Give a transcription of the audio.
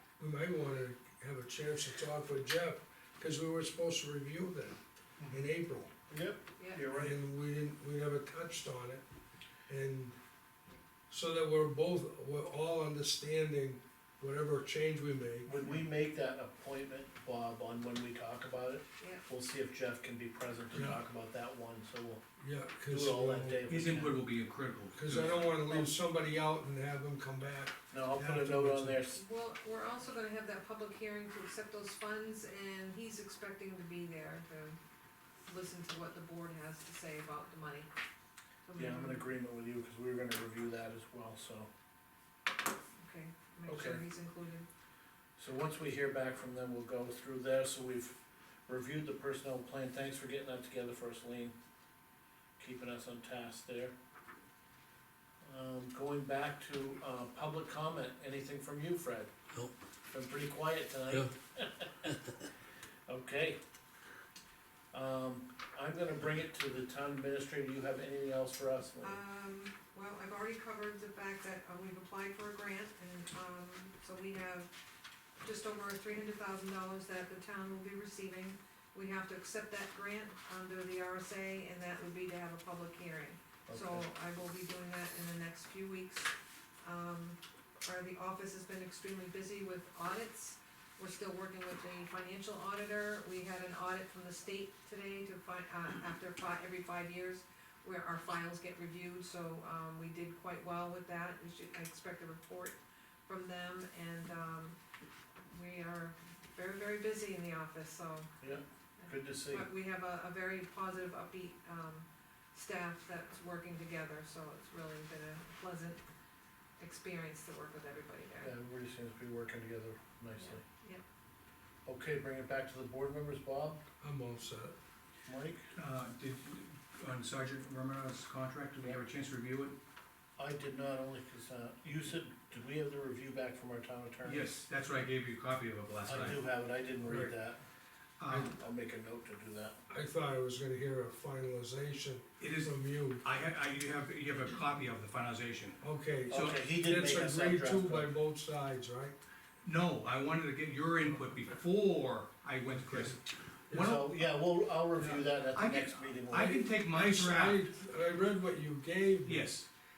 we might wanna have a chance to talk with Jeff, cause we were supposed to review that in April. Yep, Yeah, you're right. And we didn't, we never touched on it, and so that we're both, we're all understanding whatever change we make. When we make that appointment, Bob, on when we talk about it, yeah, we'll see if Jeff can be present to Yeah. talk about that one, so we'll Yeah, cause, do it all that uh, day. if we His can. input will be critical. cause I don't wanna leave somebody out and have them come back No, I'll put a note on there, well, we're also gonna have that public hearing to accept those funds, and he's expecting to be there to listen to what the board has to say about the money. So yeah, I'm in maybe- agreement with you, cause we were gonna review that as well, so. Okay, make sure Okay. he's included. So once we hear back from them, we'll go through there, so we've reviewed the personnel plan, thanks for getting that together for us, Lean. Keeping us on task there. Um, going back to, uh, public comment, anything from you, Fred? Nope. Been pretty quiet tonight. Okay. Um, I'm gonna bring it to the town administrator, you have anything else for us, Lean? Um, well, I've already covered the fact that uh, we've applied for a grant, and, um, so we have just over three hundred thousand dollars that the town will be receiving. We have to accept that grant under the RSA, and that would be to have a public hearing. Uh, So Okay. I will be doing that in the next few weeks. Um, our, the office has been extremely busy with audits. We're still working with the financial auditor. We had an audit from the state today to find, uh, after fi- every five years where our files get reviewed, so, um, we did quite well with that. We should, I expect a report from them and, um, we are very, very busy in the office, so. Yeah, good to see. But we have a, a very positive, upbeat, um, staff that's working together, so it's really been a pleasant experience to work with everybody Yeah, there. everybody seems to be working together nicely. Yeah, Okay, bring it back to the board members, Bob, I'm all set. Mike? Uh, did, on Sergeant Romano's contract, did we have a chance to review it? I did not only, cause, uh, you said, did we have the review back from our town attorney? Yes, that's what I gave you a copy of it last I night. do have it, I didn't read Right. that, Um, I'll make a note to do that. I thought I was gonna hear a finalization it is, from you. I, ha- I, you have, you have a copy of the finalization. Okay, Okay, so Oh, he did that's make us that agreed draft. to by copy. both sides, right? No, I wanted to get your input before I went to Chris. Why don't- So, yeah, well, I'll review that at I the can- next meeting. I can take my draft, I I read what you gave me. yes,